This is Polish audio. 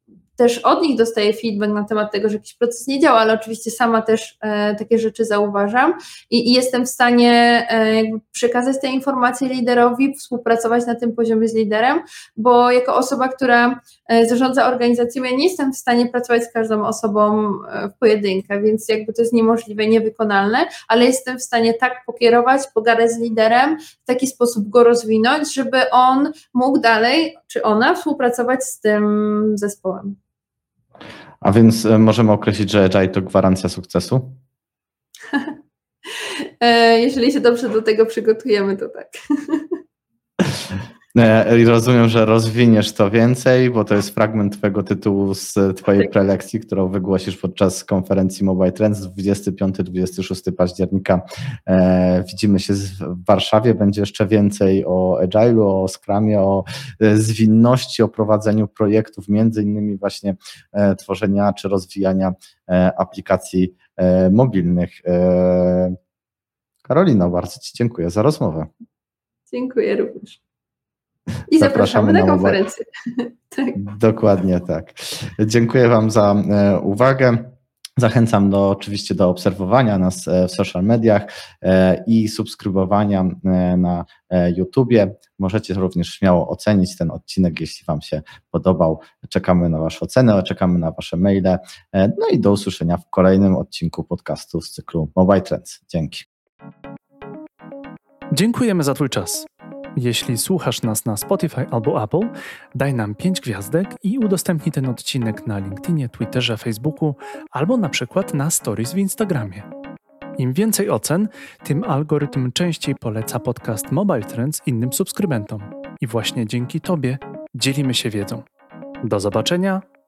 też od nich dostaję feedback na temat tego, że jakiś proces nie działa, ale oczywiście sama też e, takie rzeczy zauważam i, i jestem w stanie e, przekazać te informacje liderowi, współpracować na tym poziomie z liderem, bo jako osoba, która e, zarządza organizacją, ja nie jestem w stanie pracować z każdą osobą e, w pojedynkę, więc jakby to jest niemożliwe, niewykonalne, ale jestem w stanie tak pokierować, pogadać z liderem, w taki sposób go rozwinąć, żeby on mógł dalej, czy ona, współpracować z tym zespołem. A więc e, możemy określić, że Agile to gwarancja sukcesu? E, jeżeli się dobrze do tego przygotujemy, to tak. E, rozumiem, że rozwiniesz to więcej, bo to jest fragment Twojego tytułu z Twojej tak. prelekcji, którą wygłosisz podczas konferencji Mobile Trends 25-26 października. E, widzimy się w Warszawie. Będzie jeszcze więcej o Agile'u, o Scrumie, o e, zwinności, o prowadzeniu projektów, między innymi właśnie tworzenia czy rozwijania aplikacji mobilnych. Karolino, bardzo Ci dziękuję za rozmowę. Dziękuję również. I zapraszamy, zapraszamy na, na konferencję. tak. Dokładnie tak. Dziękuję Wam za e, uwagę. Zachęcam do, oczywiście do obserwowania nas e, w social mediach e, i subskrybowania na YouTubie. Możecie również śmiało ocenić ten odcinek, jeśli Wam się podobał. Czekamy na Wasze oceny, czekamy na Wasze maile. No i do usłyszenia w kolejnym odcinku podcastu z cyklu Mobile Trends. Dzięki. Dziękujemy za Twój czas. Jeśli słuchasz nas na Spotify albo Apple, daj nam 5 gwiazdek i udostępnij ten odcinek na LinkedInie, Twitterze, Facebooku albo na przykład na Stories w Instagramie. Im więcej ocen, tym algorytm częściej poleca podcast Mobile Trends innym subskrybentom. I właśnie dzięki Tobie dzielimy się wiedzą. Do zobaczenia